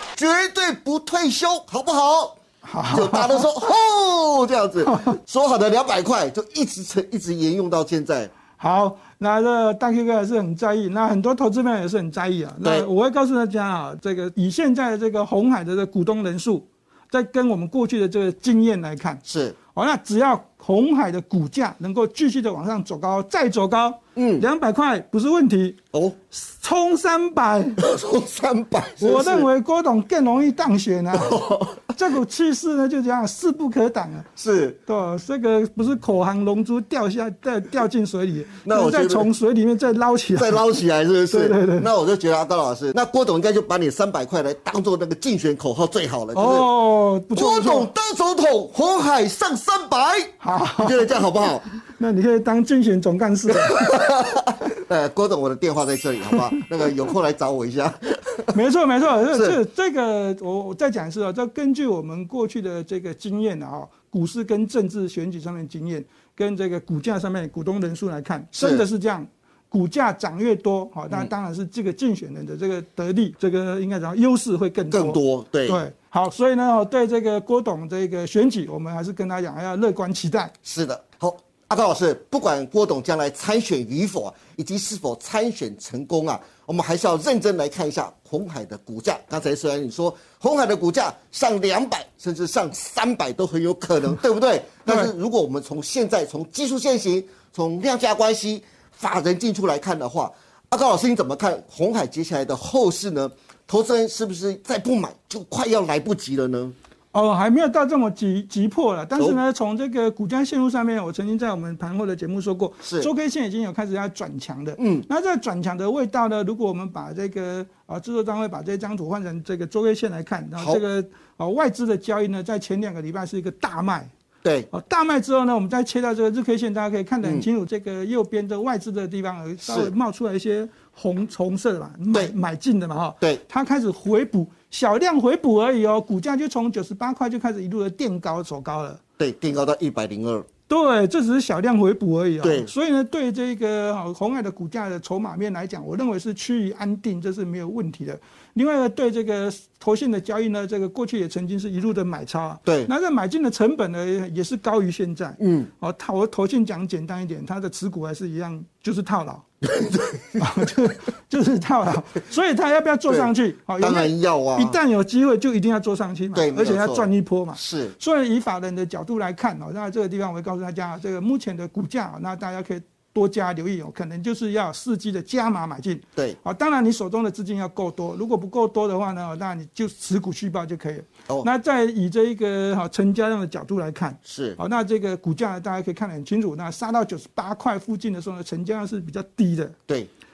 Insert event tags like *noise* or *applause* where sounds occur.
绝对不退休，好不好？好，就大家都说吼这 *laughs* 样子，说好的两百块就一直成一直沿用到现在。好，那这大 Q 哥也是很在意，那很多投资朋友也是很在意啊。对那我会告诉大家啊，这个以现在的这个红海的这个股东人数，再跟我们过去的这个经验来看，是，哦，那只要红海的股价能够继续的往上走高，再走高，嗯，两百块不是问题，哦，冲 *laughs* 三百，从哦三百，我认为郭董更容易当 *laughs* 选啊。这股气势呢，就这样势不可挡啊。是对哦，这个不是口含龙珠掉下掉掉进水里，那我觉再得从水里面再捞起 *laughs* 来。再捞起来，是不是？对对对那我就觉得阿高老师，那郭董应该就把你三百块来当做那个竞选口号最好了，就是。哦，不错郭不董错，当总统，红海上三百，好，你觉得这样好不 *laughs* 好？那你可以当竞选总 *laughs* 干事了。呃，郭董，我的电话在这里，好不好？那个有空来找我一下。没错没错，这是这这个我我再讲一次啊，这根据我们过去的这个经验啊，股市跟政治选举上面的经验，跟这个股价上面的股东人数来看，是嗯真的是这样。股价涨越多，好，那当然是这个竞选人的这个得利，这个应该讲优势会更多更多对对。好，所以呢，哦对这个郭董这个选举，我们还是跟他讲要乐观期待。是的，好，阿高老师，不管郭董将来参选与否啊，以及是否参选成功啊，我们还是要认真来看一下红海的股价。刚才虽然你说红海的股价上两百，甚至上三百都很有可 *laughs* 能，对不对？但是如果我们从现在从技术现行、从量价关系、法人进出来看的话，阿高老师你怎么看红海接下来的后市呢？投资人是不是再不买就快要来不及了呢？哦，还没有到这么急急迫了，但是呢，从这个股价线路上面，我曾经在我们盘后的节目说过，是周 K 线已经有开始要转强的。嗯，那这个转强的味道呢，如果我们把这个啊制作单位把这张图换成这个周 K 线来看，然好后这个啊外资的交易呢，在前两个礼拜是一个大卖。对，哦，大卖之后呢，我们再切到这个日 K 线，大家可以看得很清楚，这个右边的外资的地方呃稍微嗯是冒出来一些红红色的嘛，买对买进的嘛哈，对，它开始回补，小量回补而已哦，股价就从九十八块就开始一路的垫高走高了。对，定高到一百零二。对，这只是小量回补而已啊、对所以呢，对这个哦红海的股价的筹码面来讲，我认为是趋于安定，这是没有问题的。另外呢，对这个投信的交易呢，这个过去也曾经是一路的买超啊。对那这买进的成本呢，也是高于现在。嗯，哦，套我投信讲简单一点，它的持股还是一样，就是套 *laughs* 牢。对，就就是套牢，所以它要不要做上去？好，有当没有然要啊，哦一旦有机会就一定要做上去嘛，对没有而且要错赚一波嘛。是所以以法人的角度来看哦，那这个地方我会告诉大家，这个目前的股价，哦那大家可以多加留意哦，可能就是要伺机的加码买进。对好，当然你手中的资金要够多，如果不够多的话呢，那你就持股续报就可以了。哦那再以这一个好成交量的角度来看，是好，那这个股价呢大家可以看得很清楚，那杀到九十八块附近的时候呢，成交量是比较低的。对，